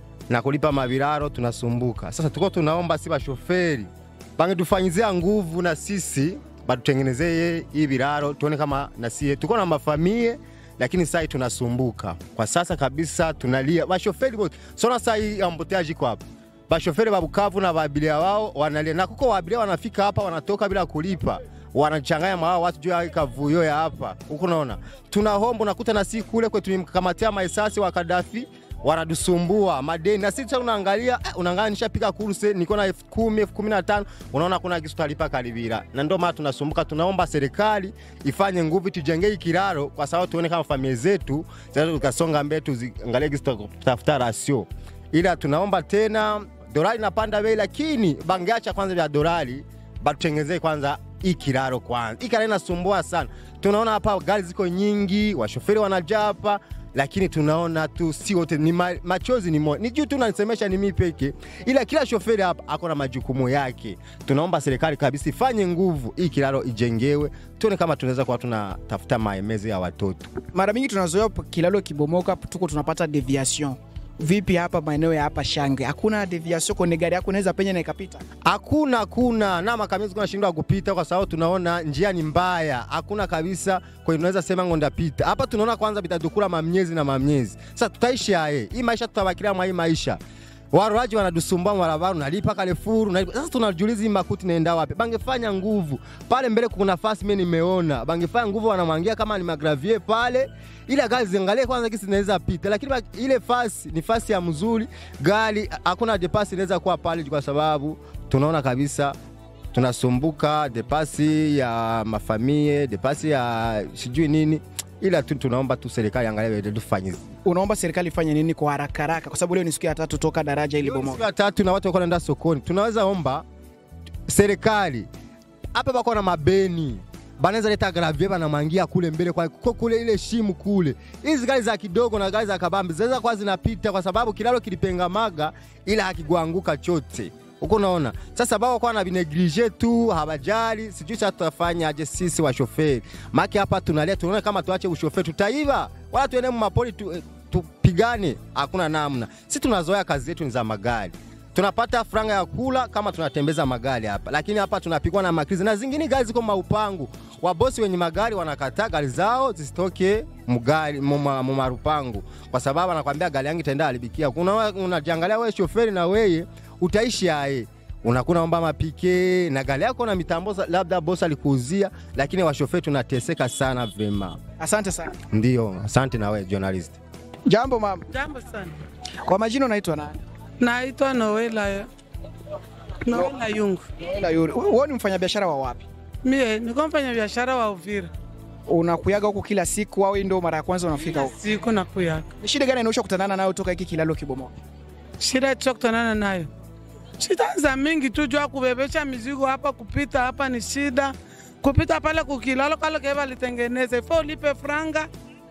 na kulipa maviraro tunasumbuka. Sasa tuko tunaomba si bashoferi bangetufanyizia nguvu na sisi batutengenezeye hii viraro tuone kama na sie tuko na mafamie lakini sai tunasumbuka. Kwa sasa kabisa, tunalia. Bashoferi bote sona sai amboteaji kwa hapa. Bashoferi ba Bukavu na baabiria wao wanalia, na kuko waabiria wanafika hapa wanatoka bila kulipa wanachanganya mawa watu juu ya kavuyo ya hapa huko. Naona hombo nakuta na si kule kwetu nimkamatia maisasi wa Kadafi wanadusumbua madeni, na sisi unaangalia eh, unaangalia nishapika kurse niko na elfu kumi elfu kumi na tano unaona kuna kitu talipa karibira, na ndio maana tunasumbuka. Tunaomba serikali ifanye nguvu, tujengee kiraro, kwa sababu tuone kama familia zetu zinaweza tukasonga mbele, tuziangalie kitu tutafuta rasio, ila tunaomba tena, dolari inapanda bei, lakini bangeacha kwanza vya dolari batutengezee kwanza hii kiraro kwanza. Hii kiraro inasumbua sana. Tunaona hapa gari ziko nyingi, washoferi wanajaa hapa, lakini tunaona tu si wote ni ma, machozi ni moja. Ni juu tu nanisemesha ni mimi peke, ila kila shoferi hapa ako na majukumu yake. Tunaomba serikali kabisa ifanye nguvu, hii kiraro ijengewe, tuone kama tunaweza kuwa tunatafuta maemezi ya watoto. Mara mingi tunazoea kilalo kibomoka, tuko tunapata deviation. Vipi hapa maeneo ya hapa Shangwe, hakuna deviation kwenye gari yako inaweza penya na ikapita? Hakuna, hakuna. Na makamizi kuna shindwa kupita kwa sababu tunaona njia ni mbaya, hakuna kabisa kwa tunaweza sema ngo ndapita hapa. Tunaona kwanza bitatukula mamyezi na mamyezi, Sasa tutaishi aye hii maisha, tutabakilia mwa hii maisha Waroaji wanadusumbua barabara, nalipa Carrefour, nalipa. Sasa tunajiuliza makuti naenda wapi? Bangefanya nguvu. Pale mbele, kuna nafasi mimi nimeona, bangefanya nguvu, wanamwangia kama ni magravier pale, ila gari ziangalie kwanza kisi zinaweza pita, lakini ile fasi ni fasi ya mzuri, gari hakuna depasi inaweza kuwa pale, kwa sababu tunaona kabisa tunasumbuka depasi ya mafamie, depasi ya sijui nini, ila tu tunaomba tu serikali angalie tufanye Unaomba serikali ifanye nini kwa haraka haraka, kwa sababu leo ni siku ya tatu toka daraja ili bomoka. Siku ya tatu na watu wako naenda sokoni, tunaweza omba serikali hapa bako na mabeni banaweza leta gravier banamwangia kule mbele kwa kwa kule ile shimu kule. Hizi gari za kidogo na gari za kabambi zinaweza kuwa zinapita kwa sababu kilalo kilipengamaga ila hakikuanguka chote. Uko unaona? Sasa bao kwa na vineglige tu habajali, sijui sasa tutafanya aje sisi wa shoferi. Maki hapa tunalia tunaona kama tuache ushoferi tutaiva. Wala tuende mapoli tu, eh, tupigane, hakuna namna. Sisi tunazoea kazi yetu ni za magari tunapata franga ya kula kama tunatembeza magari hapa, lakini hapa tunapigwa na makrizi na zingine gari ziko maupangu. Wabosi wenye magari wanakataa gari zao zisitoke mgari mumarupangu, kwa sababu anakwambia gari yangu itaenda haribikia. Unajiangalia wewe shoferi na weye utaishi aye unakuna omba mapike na gari yako na mitambo labda bosa alikuuzia, lakini washofe tunateseka sana vema. Asante sana. Ndio, asante na wewe journalist. Jambo mama, Jambo sana. kwa majina unaitwa nani? Naitwa Noela Noela Yungu. Noela Yungu. Wewe ni mfanyabiashara wa wapi? Mie niko mfanya biashara wa Uvira. Unakuyaga huku kila siku au ndio mara ya kwanza unafika huku? Siku nakuyaga. Ni shida gani inaosha kutanana nayo toka hiki kilalo kibomoka? Shida tukutanana nayo shida za mingi tu, jua kubebesha mizigo hapa, kupita hapa ni shida, kupita pale kukilalo kalo keba litengeneze ifo ulipe franga,